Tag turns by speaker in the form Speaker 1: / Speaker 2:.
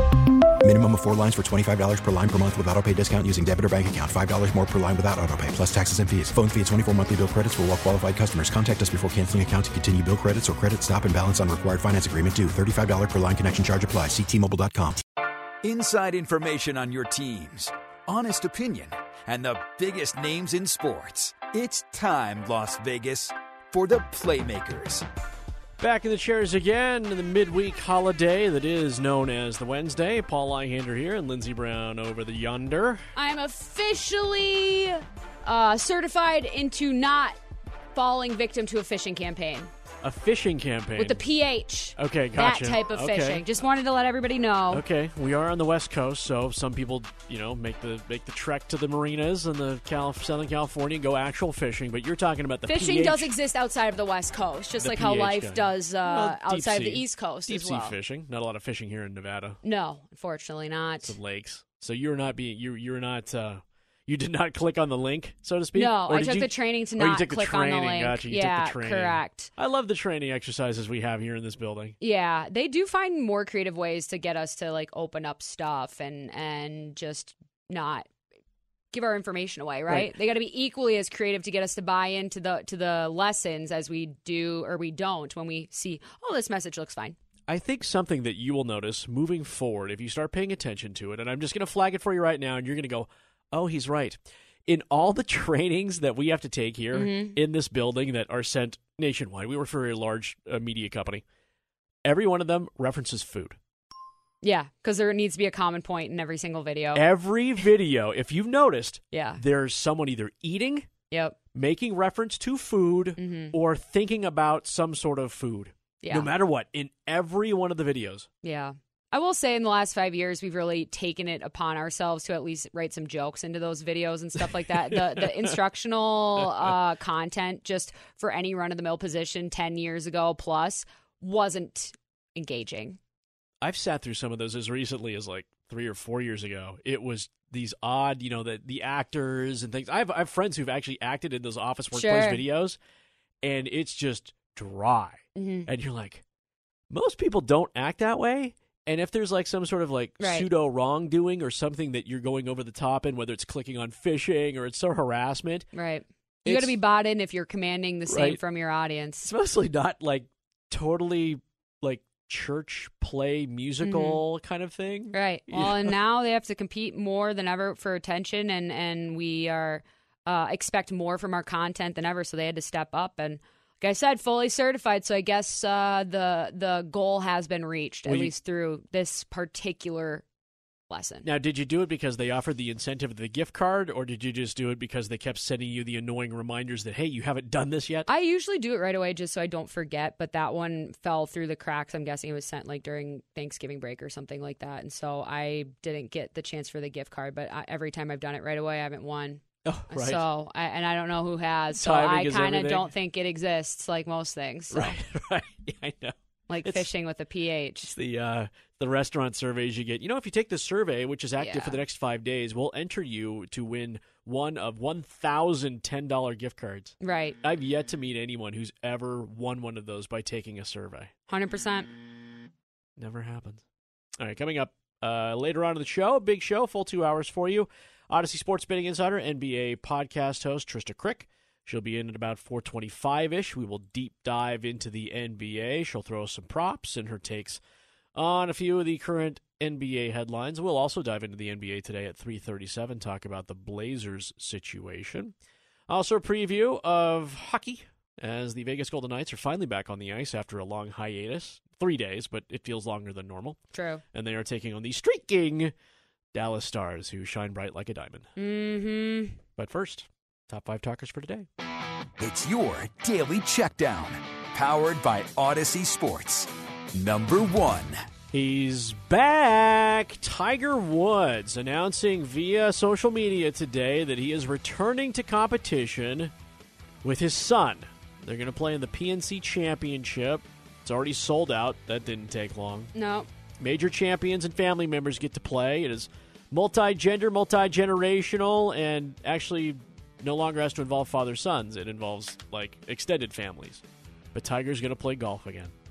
Speaker 1: Minimum of four lines for $25 per line per month with auto pay discount using debit or bank account. $5 more per line without auto pay, plus taxes and fees. Phone fee at 24 monthly bill credits for all well qualified customers. Contact us before canceling account to continue bill credits or credit stop and balance on required finance agreement due. $35 per line connection charge apply. Ctmobile.com.
Speaker 2: Inside information on your teams, honest opinion, and the biggest names in sports. It's time, Las Vegas, for the Playmakers.
Speaker 3: Back in the chairs again in the midweek holiday that is known as the Wednesday. Paul Lyhander here and Lindsey Brown over the yonder.
Speaker 4: I'm officially uh, certified into not falling victim to a phishing campaign
Speaker 3: A fishing campaign.
Speaker 4: with the PH.
Speaker 3: Okay, gotcha.
Speaker 4: That type of
Speaker 3: Okay.
Speaker 4: fishing. Just wanted to let everybody know.
Speaker 3: Okay, we are on the West Coast, so some people, you know, make the make the trek to the marinas in the Cal- Southern California, and go actual fishing. But you're talking about the
Speaker 4: Fishing
Speaker 3: PH
Speaker 4: does exist outside of the West Coast, just
Speaker 3: The
Speaker 4: like how life does uh,
Speaker 3: Well,
Speaker 4: outside of the East Coast
Speaker 3: deep
Speaker 4: as well.
Speaker 3: sea fishing. Not a lot of fishing here in Nevada.
Speaker 4: No, unfortunately not.
Speaker 3: Some lakes. So you're not being you you're not uh you did not click on the link, so to speak.
Speaker 4: No,
Speaker 3: Or
Speaker 4: I took
Speaker 3: you-
Speaker 4: the training to not click on the link.
Speaker 3: Gotcha. You
Speaker 4: yeah,
Speaker 3: took the training.
Speaker 4: correct.
Speaker 3: I love the training exercises we have here in this building.
Speaker 4: Yeah, they do find more creative ways to get us to like open up stuff and and just not give our information away, right?
Speaker 3: Right.
Speaker 4: They got to be equally as creative to get us to buy into the to the lessons as we do or we don't when we see, oh, this message looks fine.
Speaker 3: I think something that you will notice moving forward, if you start paying attention to it, and I'm just going to flag it for you right now, and you're going to go, oh, he's right. In all the trainings that we have to take here
Speaker 4: Mhm.
Speaker 3: in this building that are sent nationwide, we work for a large uh, media company. Every one of them references food.
Speaker 4: Yeah, because there needs to be a common point in every single video.
Speaker 3: Every video, if you've noticed,
Speaker 4: yeah.
Speaker 3: there's someone either eating,
Speaker 4: Yep.
Speaker 3: making reference to food,
Speaker 4: Mhm.
Speaker 3: or thinking about some sort of food.
Speaker 4: Yeah.
Speaker 3: No matter what, in every one of the videos.
Speaker 4: Yeah. I will say in the last five years, we've really taken it upon ourselves to at least write some jokes into those videos and stuff like that. the the instructional uh, content, just for any run of the mill position 10 years ago plus, wasn't engaging.
Speaker 3: I've sat through some of those as recently as like three or four years ago. It was these odd, you know, the the actors and things. I have I have friends who've actually acted in those office workplace
Speaker 4: Sure.
Speaker 3: videos, and it's just dry.
Speaker 4: Mhm.
Speaker 3: And you're like, most people don't act that way. And if there's like some sort of like
Speaker 4: Right.
Speaker 3: pseudo wrongdoing or something that you're going over the top in, whether it's clicking on phishing or it's some harassment,
Speaker 4: Right. You got to be bought in if you're commanding the same
Speaker 3: Right.
Speaker 4: from your audience.
Speaker 3: it's mostly not like totally like church play musical kind of thing.
Speaker 4: Mm-hmm. Right. Well, and now they have to compete more than ever for attention, and and we are uh, expect more from our content than ever. So they had to step up, and like I said, fully certified. So I guess uh, the the goal has been reached
Speaker 3: Well,
Speaker 4: at
Speaker 3: you-
Speaker 4: least through this particular lesson.
Speaker 3: Now, did you do it because they offered the incentive of the gift card, or did you just do it because they kept sending you the annoying reminders that hey, you haven't done this yet?
Speaker 4: I usually do it right away just so I don't forget, but that one fell through the cracks. I'm guessing it was sent like during Thanksgiving break or something like that, and so I didn't get the chance for the gift card. But I, every time I've done it right away, I haven't won.
Speaker 3: oh, right,
Speaker 4: So, I, and I don't know who has. So
Speaker 3: Timing
Speaker 4: I kind of don't think it exists like most things. So,
Speaker 3: right, right. Yeah, I know.
Speaker 4: Like
Speaker 3: It's-
Speaker 4: fishing with a
Speaker 3: It's
Speaker 4: pH.
Speaker 3: the uh, the restaurant surveys you get. You know, if you take the survey, which is active
Speaker 4: Yeah.
Speaker 3: for the next five days, we'll enter you to win one of one thousand ten dollar gift cards.
Speaker 4: Right.
Speaker 3: I've yet to meet anyone who's ever won one of those by taking a survey.
Speaker 4: 100%.
Speaker 3: Never happens. All right, coming up uh, later on in the show, big show, full two hours for you. Audacy Sports Betting Insider, NBA podcast host Trista Crick. She'll be in at about 425 ish. We will deep dive into the NBA. She'll throw us some props and her takes on a few of the current NBA headlines. We'll also dive into the NBA today at 337, talk about the Blazers situation. Also, a preview of hockey as the Vegas Golden Knights are finally back on the ice after a long hiatus. Three days, but it feels longer than normal.
Speaker 4: True.
Speaker 3: And they are taking on the streaking Dallas Stars, who shine bright like a diamond.
Speaker 4: Mm-hmm.
Speaker 3: But first, top five talkers for today.
Speaker 2: It's your daily checkdown, powered by Audacy Sports. Number one.
Speaker 3: He's back. Tiger Woods announcing via social media today that he is returning to competition with his son. They're going to play in the PNC Championship. It's already sold out. That didn't take long.
Speaker 4: No.
Speaker 3: Major champions and family members get to play. It is multi gender, multi generational, and actually no longer has to involve father sons. It involves like extended families. But Tiger's going to play golf again.